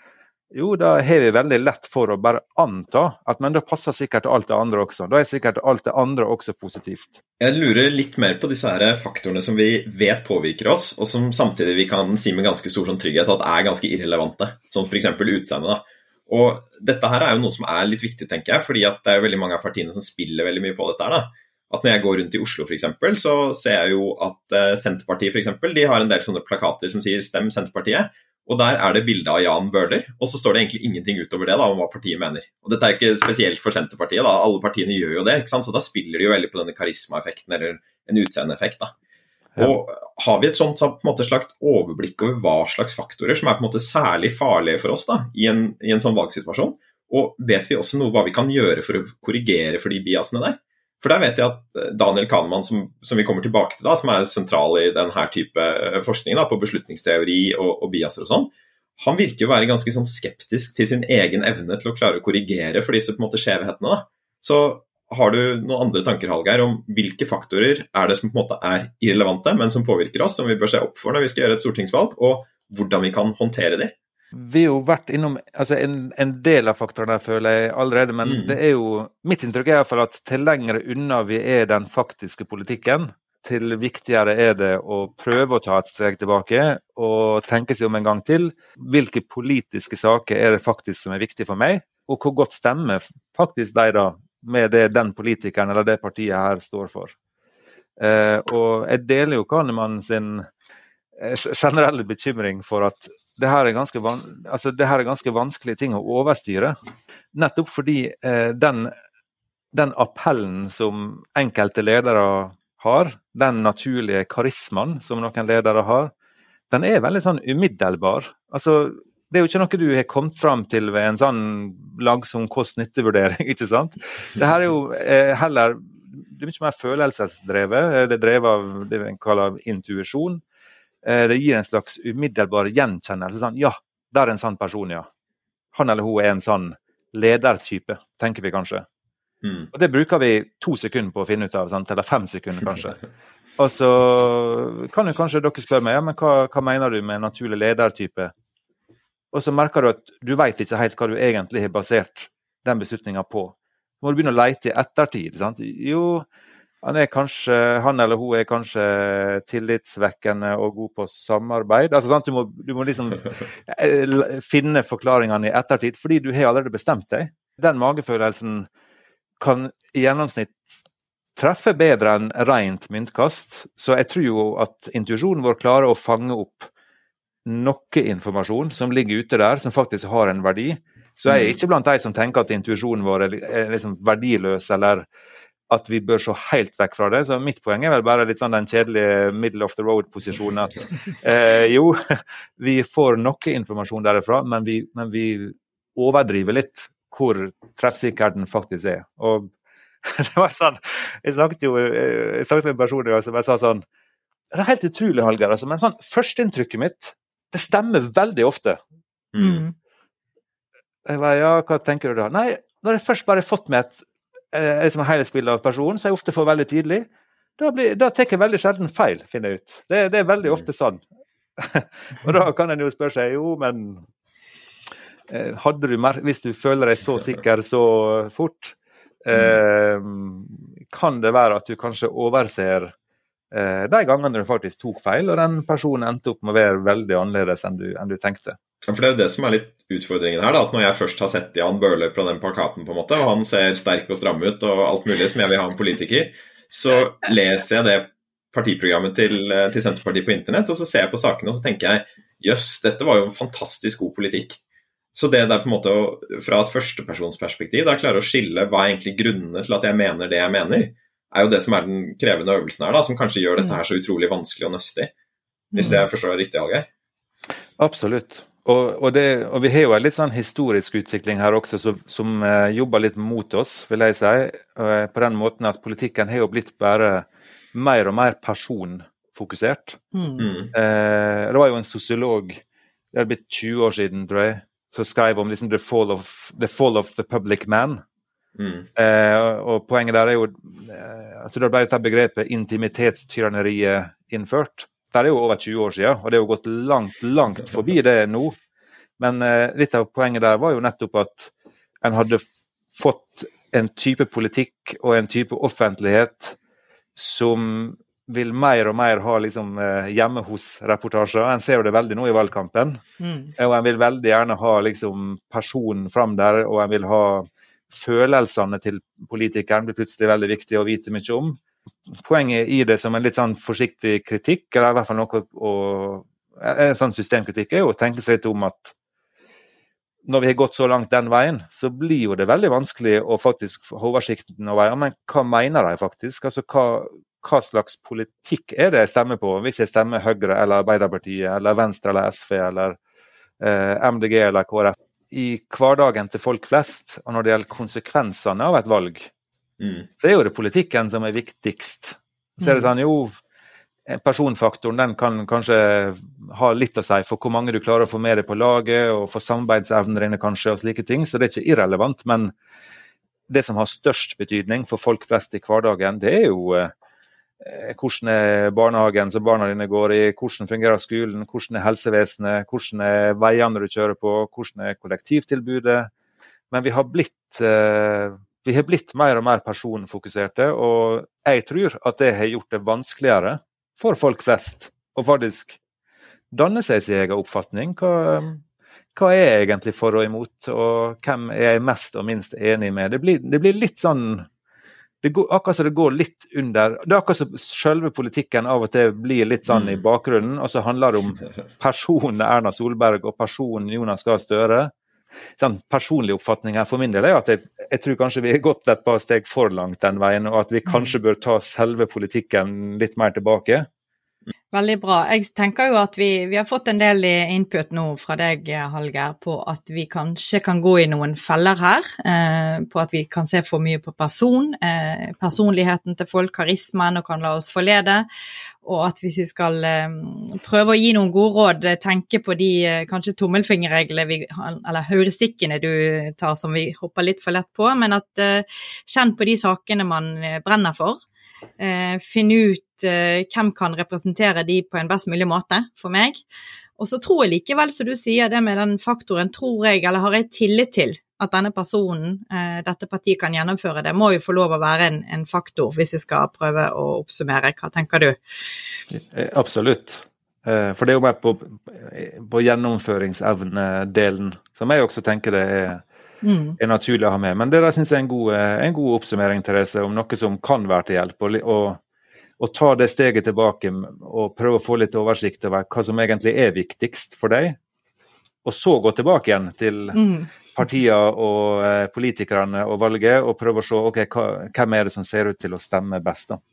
Jo, da har vi veldig lett for å bare anta at men da passer sikkert alt det andre også. Da er sikkert alt det andre også positivt. Jeg lurer litt mer på disse her faktorene som vi vet påvirker oss, og som samtidig vi kan si med ganske stor sånn trygghet at er ganske irrelevante, som f.eks. utseendet. Og dette her er jo noe som er litt viktig, tenker jeg, fordi at det er veldig mange av partiene som spiller veldig mye på dette her. da. At når jeg går rundt i Oslo f.eks., så ser jeg jo at eh, Senterpartiet eksempel, de har en del sånne plakater som sier 'stem Senterpartiet'. Og Der er det bilde av Jan Bøhler, og så står det egentlig ingenting utover det da, om hva partiet mener. Og Dette er ikke spesielt for Senterpartiet, da. alle partiene gjør jo det. ikke sant? Så da spiller de jo veldig på denne karismaeffekten eller en utseendeeffekt. da. Ja. Og Har vi et sånt måte slags overblikk over hva slags faktorer som er på en måte særlig farlige for oss da, i en, i en sånn valgsituasjon? Og vet vi også noe hva vi kan gjøre for å korrigere for de biasene der? For der vet jeg at eh, Daniel Kahneman, som, som, vi kommer tilbake til, da, som er sentral i denne type eh, forskning da, på beslutningsteori og, og biaser og sånn, han virker å være ganske sånn skeptisk til sin egen evne til å klare å korrigere for disse på en måte skjevhetene. Så har du noen andre tanker Hallgeir, om hvilke faktorer er det som på en måte er irrelevante, men som påvirker oss, som vi bør se opp for når vi skal gjøre et stortingsvalg, og hvordan vi kan håndtere de? Vi har jo vært innom altså en, en, del av faktorene, føler jeg allerede. Men mm. det er jo mitt inntrykk er iallfall at til lengre unna vi er den faktiske politikken, til viktigere er det å prøve å ta et steg tilbake og tenke seg om en gang til. Hvilke politiske saker er det faktisk som er viktig for meg, og hvor godt stemmer faktisk de da med det den politikeren eller det partiet her står for. Eh, og jeg deler jo Kahneman sin generelle bekymring for at det her, altså det her er ganske vanskelige ting å overstyre. Nettopp fordi eh, den, den, appellen som enkelte ledere har, den naturlige karismaen som noen ledere har, den er veldig sånn umiddelbar. Altså, det er jo ikke noe du har kommet fram til ved en sånn langsom kost-nytte-vurdering, ikke sant? Det her er jo eh, heller det er mye mer følelsesdrevet. Det er drevet av det vi kaller intuisjon. Eh, det gir en slags umiddelbar gjenkjennelse. Sånn, ja, der er en sånn person, ja. Han eller hun er en sånn ledertype, tenker vi kanskje. Mm. Og Det bruker vi to sekunder på å finne ut av, sant? eller fem sekunder kanskje. Og så kan jo kanskje dere spørre meg ja, men hva, hva mener du med naturlig ledertype. Og så merker du at du veit ikke helt hva du egentlig har basert den beslutninga på. Så må du begynne å leite i ettertid. Sant? Jo, han, kanskje, han eller hun er kanskje tillitsvekkende og god på samarbeid. Altså, sant? Du, må, du må liksom eh, finne forklaringene i ettertid, fordi du har allerede bestemt deg. Den magefølelsen kan i gjennomsnitt treffe bedre enn rent myntkast. Så jeg tror jo at intuisjonen vår klarer å fange opp noe informasjon som ligger ute der, som faktisk har en verdi. Så jeg er mm. ikke blant de som tenker at intuisjonen vår er liksom verdiløs, eller at vi bør se helt vekk fra det. Så mitt poeng er vel bare litt sånn den kjedelige middle of the road-posisjonen. At eh, jo, vi får noe informasjon derifra, men vi, men vi overdriver litt hvor treffsikker den faktisk er. Og det var sånn, Jeg snakket jo jeg snakket med en person som jeg sa sånn Det er helt utrolig, Hallgeir, altså, men sånn, førsteinntrykket mitt det stemmer veldig ofte. Mm. Jeg var, ja, hva tenker du da? Nei, når jeg først bare har fått med et, eh, et, et helhetsbilde av personen, som jeg ofte får veldig tidlig, da, blir, da tar jeg veldig sjelden feil, finner jeg ut. Det, det er veldig ofte sånn. og da kan en jo spørre seg jo, men eh, hadde du mer, Hvis du føler deg så sikker så fort, eh, kan det være at du kanskje overser eh, de gangene du faktisk tok feil, og den personen endte opp med å være veldig annerledes enn du, enn du tenkte. For Det er jo det som er litt utfordringen her. da, at Når jeg først har sett Jan Bøhler på den plakaten, på en måte, og han ser sterk og stram ut og alt mulig som jeg vil ha en politiker, så leser jeg det partiprogrammet til, eh, til Senterpartiet på internett, og så ser jeg på sakene og så tenker jeg jøss, dette var jo en fantastisk god politikk. Så det der på en måte fra et førstepersonsperspektiv da klarer å skille hva er egentlig grunnene til at jeg mener det jeg mener, er jo det som er den krevende øvelsen her, da, som kanskje gjør dette her så utrolig vanskelig og nøstig. Hvis jeg forstår det riktig, Algeir? Absolutt. Og, og, det, og, vi har jo en litt sånn historisk utvikling her også som, som uh, jobber litt mot oss, vil jeg si. Uh, på den måten at politikken har jo blitt bare mer og mer personfokusert. Mm. mm. Eh, det var jo en sosiolog, det er blitt 20 år siden, tror jeg, som skrev om liksom, the, fall of, the, fall of the public man. Mm. Eh, og Poenget der er jo eh, at det ble dette begrepet intimitetstyranneriet innført. Det er jo over 20 år siden, og det er jo gått langt, langt forbi det nå. Men eh, litt av poenget der var jo nettopp at en hadde fått en type politikk og en type offentlighet som vil mer og mer ha liksom, eh, hjemme hos-reportasjer. En ser jo det veldig nå i valgkampen. Mm. Og en vil veldig gjerne ha liksom, personen fram der, og en vil ha følelsene til politikeren blir plutselig veldig viktig å vite mye om poenget i det som en litt sånn forsiktig kritikk, eller i hvert fall noe å, en sånn systemkritikk, er jo å tenke seg litt om at når vi har gått så langt den veien, så blir jo det veldig vanskelig å faktisk ha oversikten over ja, men hva mener de faktisk? Altså hva, hva, slags politikk er det jeg stemmer på, hvis jeg stemmer Høyre eller Arbeiderpartiet eller Venstre eller SV eller eh, MDG eller KrF? I hverdagen til folk flest, og når det gjelder konsekvensene av et valg, Mm. Så er jo det politikken som er viktigst. Så er det mm. sånn, jo, Personfaktoren den kan kanskje ha litt å si for hvor mange du klarer å få med deg på laget, og for samarbeidsevner dine kanskje, og slike ting, så det er ikke irrelevant. Men det som har størst betydning for folk flest i hverdagen, det er jo eh, hvordan er barnehagen som barna dine går i, hvordan fungerer skolen, hvordan er helsevesenet, hvordan er veiene du kjører på, hvordan er kollektivtilbudet. Men vi har blitt eh, vi har blitt mer og mer personfokuserte, og jeg tror at det har gjort det vanskeligere for folk flest å faktisk danne seg sin egen oppfatning. Hva, hva, er jeg egentlig for og imot, og hvem er jeg mest og minst enig med? Det blir, det blir litt sånn det går, akkurat som det går litt under Det er akkurat som selve politikken av og til blir litt sånn i mm. bakgrunnen, og så handler det om personen Erna Solberg og personen Jonas Gahr Støre sånn personlig oppfatning her for min del er at jeg, jeg, tror kanskje vi har gått et par steg for langt den veien, og at vi kanskje bør ta selve politikken litt mer tilbake. Veldig bra. Jeg tenker jo at vi, vi, har fått en del input nå fra deg, Hallgeir, på at vi kanskje kan gå i noen feller her. Eh, på at vi kan se for mye på person, eh, personligheten til folk, karismaen, og kan la oss forlede. Og at hvis vi skal eh, prøve å gi noen gode råd, eh, tenke på de eh, kanskje tommelfingerreglene, eller heuristikkene du tar som vi hopper litt for lett på, men at eh, kjenn på de sakene man brenner for. Eh, finn ut hvem kan representere de på en best mulig måte for meg. Og så tror jeg likevel, som du sier, det med den faktoren, tror jeg, eller har jeg tillit til at denne personen, eh, dette partiet, kan gjennomføre det, må jo få lov å være en, en faktor, hvis vi skal prøve å oppsummere. Hva tenker du? Eh, absolutt. Eh, for det er jo mer på, på gjennomføringsevnedelen, som jeg også tenker det er mm. er naturlig å ha med. Men det der syns jeg er en god, eh, en god, oppsummering Therese, om noe som kan være til hjelp. Og, og, og, ta det steget tilbake og prøve å få litt oversikt over hva som egentlig er viktigst for deg. Og så gå tilbake igjen til mm. partiene og eh, politikerne og valget og prøve å se okay, hva, hvem er det som ser ut til å stemme best. da.